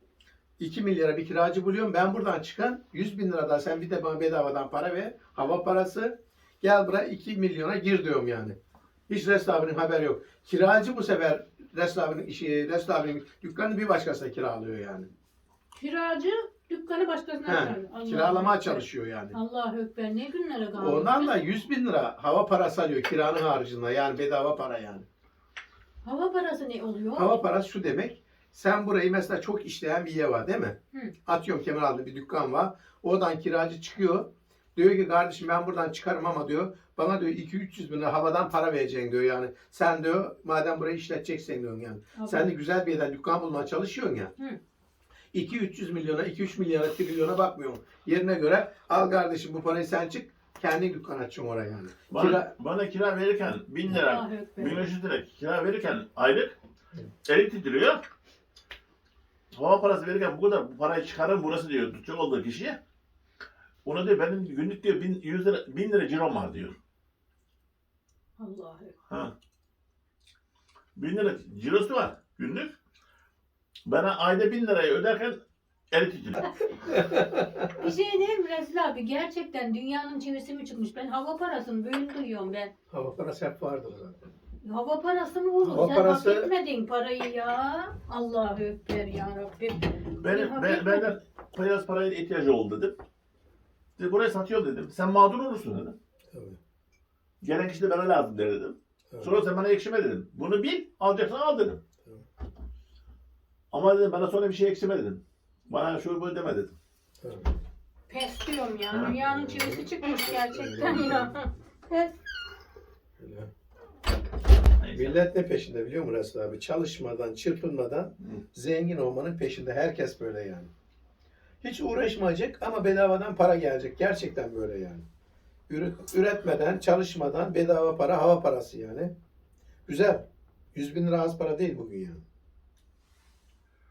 2 milyara bir kiracı buluyorum. Ben buradan çıkan 100 bin liradan sen bir de bana bedavadan para ver. Hava parası. Gel buraya 2 milyona gir diyorum yani. Hiç Rest haber yok. Kiracı bu sefer Rest abinin, işi, Rest abinin dükkanını bir başkasına kiralıyor yani. Kiracı dükkanı başkasına He, açar. Allah kiralamaya Ekber. çalışıyor yani. Allah Ekber ne günlere kaldı. Ondan da 100 bin lira hava parası alıyor kiranın haricinde yani bedava para yani. Hava parası ne oluyor? Hava parası şu demek. Sen burayı mesela çok işleyen bir yer var değil mi? Hı. Atıyorum Kemeral'da bir dükkan var. Oradan kiracı çıkıyor. Diyor ki kardeşim ben buradan çıkarım ama diyor bana diyor 2-300 bin lira havadan para vereceksin diyor yani. Sen diyor madem burayı işleteceksin diyorsun yani. Abi, Sen de güzel bir yerden dükkan bulmaya çalışıyorsun ya. Hı. 2-300 milyona, 2-3 milyara, trilyona bakmıyorum. Yerine göre al kardeşim bu parayı sen çık. Kendi dükkan açacaksın oraya yani. Bana, Kira- bana kira verirken 1000 lira, Allah Ekber. 1500 lira kira verirken aylık eli titriyor. Hava parası verirken bu kadar bu parayı çıkarın burası diyor tutacak olduğu kişiye. Ona diyor benim günlük diyor 1000 100 lira 1000 lira cirom var diyor. Allah Ekber. Ha. 1000 lira cirosu var günlük. Bana ayda 1000 lirayı öderken eli titriyor. Bir şey değil mi Resul abi? Gerçekten dünyanın çivisi mi çıkmış? Ben hava parasını böyle duyuyorum ben. Hava parası hep vardır zaten. Hava parası mı olur? Hava Sen parası- hak etmedin parayı ya. Allahu Ekber ya Rabbim. Benim, ben, benden biraz paraya ihtiyacı oldu dedim. Dedi, burayı satıyor dedim. Sen mağdur olursun dedim. Tabii. Gelen kişi de bana lazım der dedim. tabii. Sonra sen bana ekşime dedim. Bunu bil, alacaksan al dedim. Ama dedim bana sonra bir şey eksime dedim. Bana şu bu deme dedim. Pes diyorum ya. Ha. Dünyanın çivisi çıkmış gerçekten ya. Pes. Öyle. Millet ne peşinde biliyor musun Resul abi? Çalışmadan, çırpınmadan zengin olmanın peşinde. Herkes böyle yani. Hiç uğraşmayacak ama bedavadan para gelecek. Gerçekten böyle yani. Üret- Üretmeden, çalışmadan bedava para, hava parası yani. Güzel. 100 bin lira az para değil bugün yani.